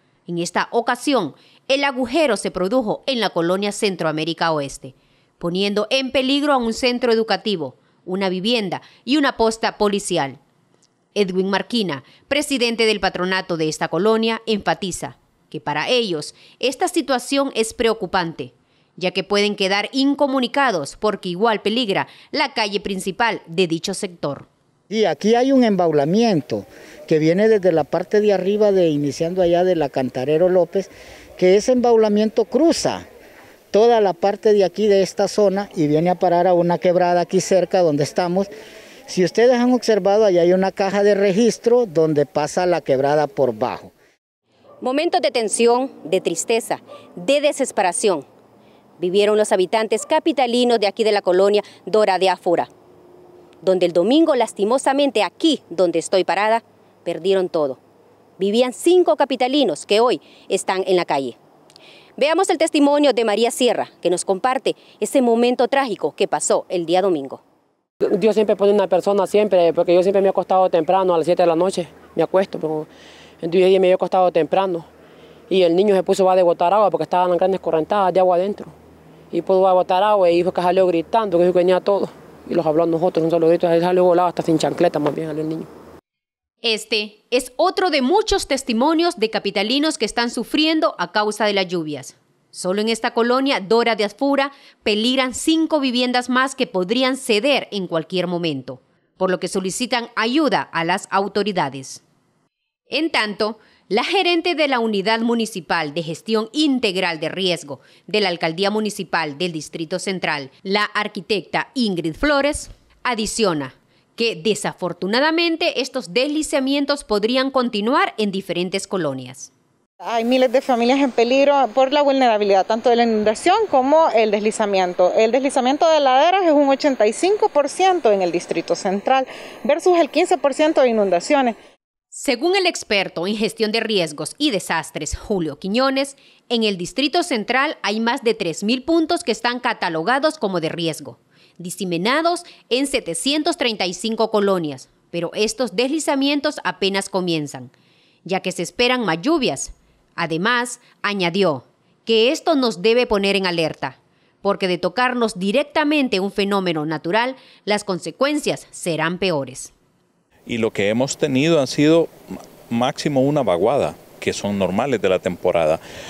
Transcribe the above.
En esta ocasión, el agujero se produjo en la colonia Centroamérica Oeste, poniendo en peligro a un centro educativo, una vivienda y una posta policial. Edwin Marquina, presidente del patronato de esta colonia, enfatiza que para ellos esta situación es preocupante, ya que pueden quedar incomunicados porque igual peligra la calle principal de dicho sector. Y aquí hay un embaulamiento que viene desde la parte de arriba, de iniciando allá de la Cantarero López, que ese embaulamiento cruza toda la parte de aquí de esta zona y viene a parar a una quebrada aquí cerca donde estamos. Si ustedes han observado, allá hay una caja de registro donde pasa la quebrada por bajo. Momentos de tensión, de tristeza, de desesperación vivieron los habitantes capitalinos de aquí de la colonia Dora de Afura, donde el domingo lastimosamente aquí donde estoy parada perdieron todo. Vivían cinco capitalinos que hoy están en la calle. Veamos el testimonio de María Sierra, que nos comparte ese momento trágico que pasó el día domingo. Dios siempre pone una persona siempre, porque yo siempre me he acostado temprano, a las 7 de la noche, me acuesto, entonces me había acostado temprano y el niño se puso a botar agua porque estaban grandes correntadas de agua adentro. Y pudo a botar agua y dijo que salió gritando, que venía todo. Y los habló a nosotros, un solo grito, salió volado hasta sin chancleta más bien salió el niño. Este es otro de muchos testimonios de capitalinos que están sufriendo a causa de las lluvias. Solo en esta colonia, Dora de Asfura, peligran cinco viviendas más que podrían ceder en cualquier momento, por lo que solicitan ayuda a las autoridades. En tanto, la gerente de la Unidad Municipal de Gestión Integral de Riesgo de la Alcaldía Municipal del Distrito Central, la arquitecta Ingrid Flores, adiciona que desafortunadamente estos deslizamientos podrían continuar en diferentes colonias. Hay miles de familias en peligro por la vulnerabilidad tanto de la inundación como el deslizamiento. El deslizamiento de laderas es un 85% en el Distrito Central versus el 15% de inundaciones. Según el experto en gestión de riesgos y desastres Julio Quiñones, en el Distrito Central hay más de 3.000 puntos que están catalogados como de riesgo, diseminados en 735 colonias, pero estos deslizamientos apenas comienzan, ya que se esperan más lluvias. Además, añadió que esto nos debe poner en alerta, porque de tocarnos directamente un fenómeno natural, las consecuencias serán peores y lo que hemos tenido han sido máximo una vaguada que son normales de la temporada.